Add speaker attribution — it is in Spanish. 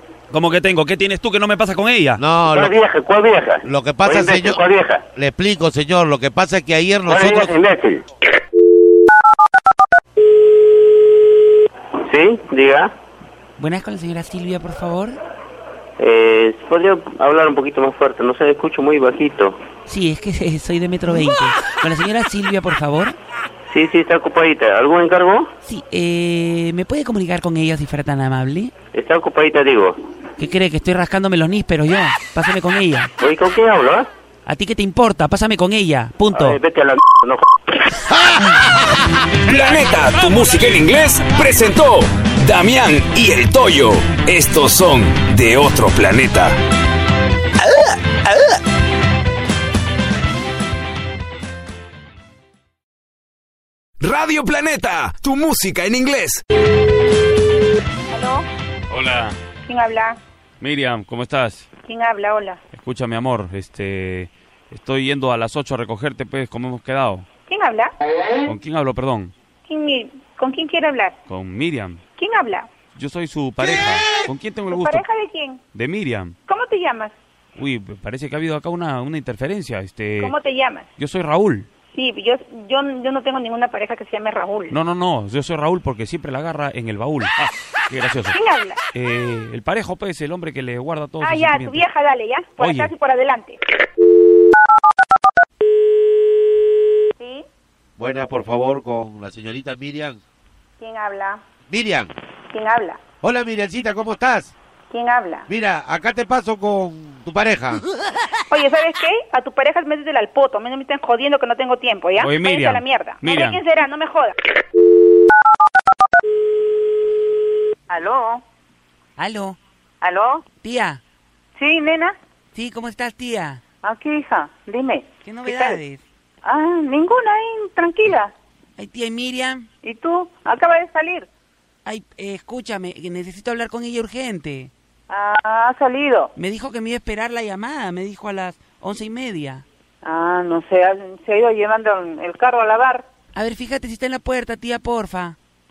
Speaker 1: ¿Cómo que tengo? ¿Qué tienes tú que no me pasa con ella?
Speaker 2: No,
Speaker 3: ¿Cuál
Speaker 2: lo,
Speaker 3: vieja? ¿Cuál vieja?
Speaker 2: lo que pasa,
Speaker 3: Oye, imbécil,
Speaker 2: señor.
Speaker 3: ¿Cuál vieja?
Speaker 2: Le explico, señor. Lo que pasa es que ayer
Speaker 3: ¿Cuál vieja,
Speaker 2: nosotros.
Speaker 3: imbécil? Sí, diga.
Speaker 4: Buenas con la señora Silvia, por favor.
Speaker 3: Eh, ¿Podría hablar un poquito más fuerte? No sé, escucho muy bajito.
Speaker 4: Sí, es que soy de metro 20. Con la señora Silvia, por favor.
Speaker 3: Sí, sí, está ocupadita. ¿Algún encargo?
Speaker 4: Sí, eh, ¿me puede comunicar con ella si fuera tan amable?
Speaker 3: Está ocupadita, digo.
Speaker 4: ¿Qué cree? Que estoy rascándome los nísperos yo. Pásame con ella.
Speaker 3: Oye, ¿con quién hablo, ah?
Speaker 4: ¿A ti qué te importa? Pásame con ella. Punto.
Speaker 3: Ay, vete a la m- no
Speaker 5: Planeta, tu música en inglés presentó Damián y el Toyo. Estos son de otro planeta. Radio Planeta, tu música en inglés.
Speaker 6: Aló,
Speaker 1: Hola,
Speaker 6: ¿quién habla?
Speaker 1: Miriam, ¿cómo estás?
Speaker 6: ¿Quién habla? Hola.
Speaker 1: Escucha, mi amor, este... Estoy yendo a las 8 a recogerte, pues, como hemos quedado.
Speaker 6: ¿Quién habla?
Speaker 3: ¿Eh?
Speaker 1: ¿Con quién hablo, perdón?
Speaker 6: ¿Quién mi- ¿Con quién quiere hablar?
Speaker 1: Con Miriam.
Speaker 6: ¿Quién habla?
Speaker 1: Yo soy su pareja. ¿Con quién tengo el
Speaker 6: ¿Tu
Speaker 1: gusto?
Speaker 6: pareja de quién?
Speaker 1: De Miriam.
Speaker 6: ¿Cómo te llamas?
Speaker 1: Uy, parece que ha habido acá una, una interferencia. Este,
Speaker 6: ¿Cómo te llamas?
Speaker 1: Yo soy Raúl.
Speaker 6: Sí, yo, yo, yo no tengo ninguna pareja que se llame Raúl.
Speaker 1: No, no, no. Yo soy Raúl porque siempre la agarra en el baúl. Ah, qué gracioso.
Speaker 6: ¿Quién habla?
Speaker 1: Eh, el parejo, pues, el hombre que le guarda todo.
Speaker 6: Ah, ya, tu vieja, dale, ya. Por
Speaker 1: Oye.
Speaker 6: atrás y por adelante. ¿Sí?
Speaker 2: Buenas, por favor, con la señorita Miriam.
Speaker 6: ¿Quién habla?
Speaker 2: Miriam.
Speaker 6: ¿Quién habla?
Speaker 2: Hola, Miriamcita, ¿cómo estás?
Speaker 6: ¿Quién habla?
Speaker 2: Mira, acá te paso con tu pareja.
Speaker 6: Oye, ¿sabes qué? A tu pareja métetela al poto. A mí no me estén jodiendo que no tengo tiempo, ¿ya?
Speaker 2: Oye,
Speaker 6: Váyanse
Speaker 2: Miriam,
Speaker 6: a la mierda. No sé
Speaker 2: Miriam.
Speaker 6: quién será, no me jodas. ¿Aló?
Speaker 4: ¿Aló?
Speaker 6: ¿Aló?
Speaker 4: Tía.
Speaker 6: ¿Sí, nena?
Speaker 4: Sí, ¿cómo estás, tía?
Speaker 6: Aquí, hija, dime.
Speaker 4: ¿Qué
Speaker 6: tal?
Speaker 4: novedades?
Speaker 6: Ah, ninguna, ahí, tranquila.
Speaker 4: Ay, tía, ¿y Miriam.
Speaker 6: ¿Y tú? Acaba de salir.
Speaker 4: Ay, eh, escúchame, que necesito hablar con ella urgente.
Speaker 6: Ah, ha salido.
Speaker 4: Me dijo que me iba a esperar la llamada, me dijo a las once y media.
Speaker 6: Ah, no sé, ha- se ha ido llevando el carro a lavar.
Speaker 4: A ver, fíjate si está en la puerta, tía, porfa.